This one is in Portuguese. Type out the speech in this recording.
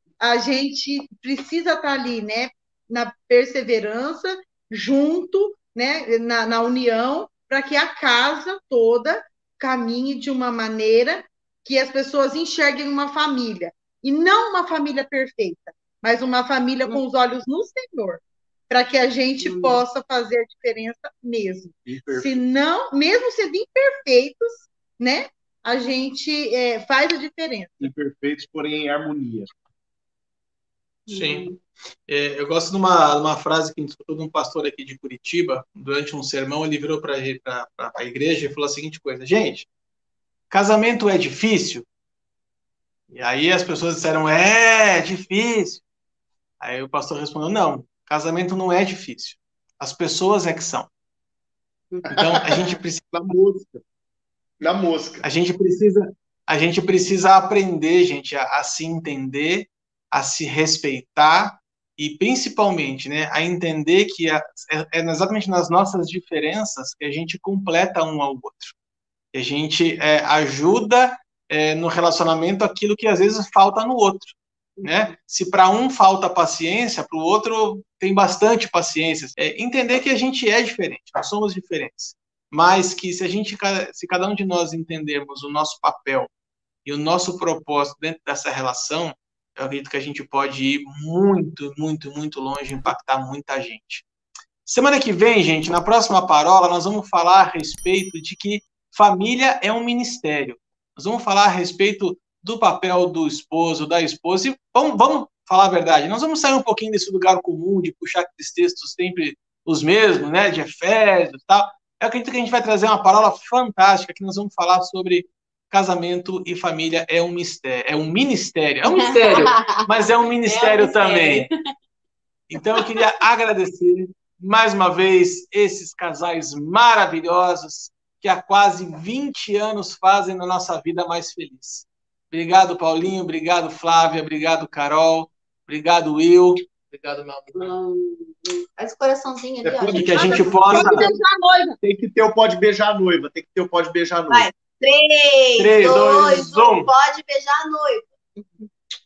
A gente precisa estar ali né? na perseverança, junto, né? na, na união, para que a casa toda caminhe de uma maneira que as pessoas enxerguem uma família. E não uma família perfeita, mas uma família com os olhos no Senhor, para que a gente hum. possa fazer a diferença mesmo. Se não, mesmo sendo imperfeitos, né? A gente é, faz a diferença. Imperfeitos, porém em harmonia. Sim. É, eu gosto de uma, uma frase que a gente escutou de um pastor aqui de Curitiba, durante um sermão, ele virou para a igreja e falou a seguinte coisa: Gente, casamento é difícil? E aí as pessoas disseram: É, é difícil. Aí o pastor respondeu: Não, casamento não é difícil. As pessoas é que são. Então a gente precisa. Na mosca. Na mosca. A gente precisa, a gente precisa aprender, gente, a, a se entender a se respeitar e principalmente né, a entender que é, é, exatamente nas nossas diferenças que a gente completa um ao outro. Que a gente é, ajuda é, no relacionamento aquilo que às vezes falta no outro. Né? Se para um falta paciência, para o outro tem bastante paciência. É, entender que a gente é diferente, nós somos diferentes. Mas que se a gente, se cada um de nós entendermos o nosso papel e o nosso propósito dentro dessa relação, eu acredito que a gente pode ir muito, muito, muito longe, impactar muita gente. Semana que vem, gente, na próxima parola, nós vamos falar a respeito de que família é um ministério. Nós vamos falar a respeito do papel do esposo, da esposa, e vamos, vamos falar a verdade. Nós vamos sair um pouquinho desse lugar comum de puxar aqueles textos sempre os mesmos, né, de Efésios e tal. Eu acredito que a gente vai trazer uma parola fantástica, que nós vamos falar sobre casamento e família é um mistério, é um ministério, é um mistério, mas é um ministério, é um também. Então eu queria agradecer mais uma vez esses casais maravilhosos que há quase 20 anos fazem a nossa vida mais feliz. Obrigado, Paulinho, obrigado, Flávia, obrigado, Carol, obrigado, Will. Obrigado, meu amigo. Faz coraçãozinho ali, ó. Que a gente possa. Tem que ter o pode beijar a noiva. Tem que ter o pode beijar a noiva. Vai. 3, 3 2, 2 1. 1. Pode beijar a noiva.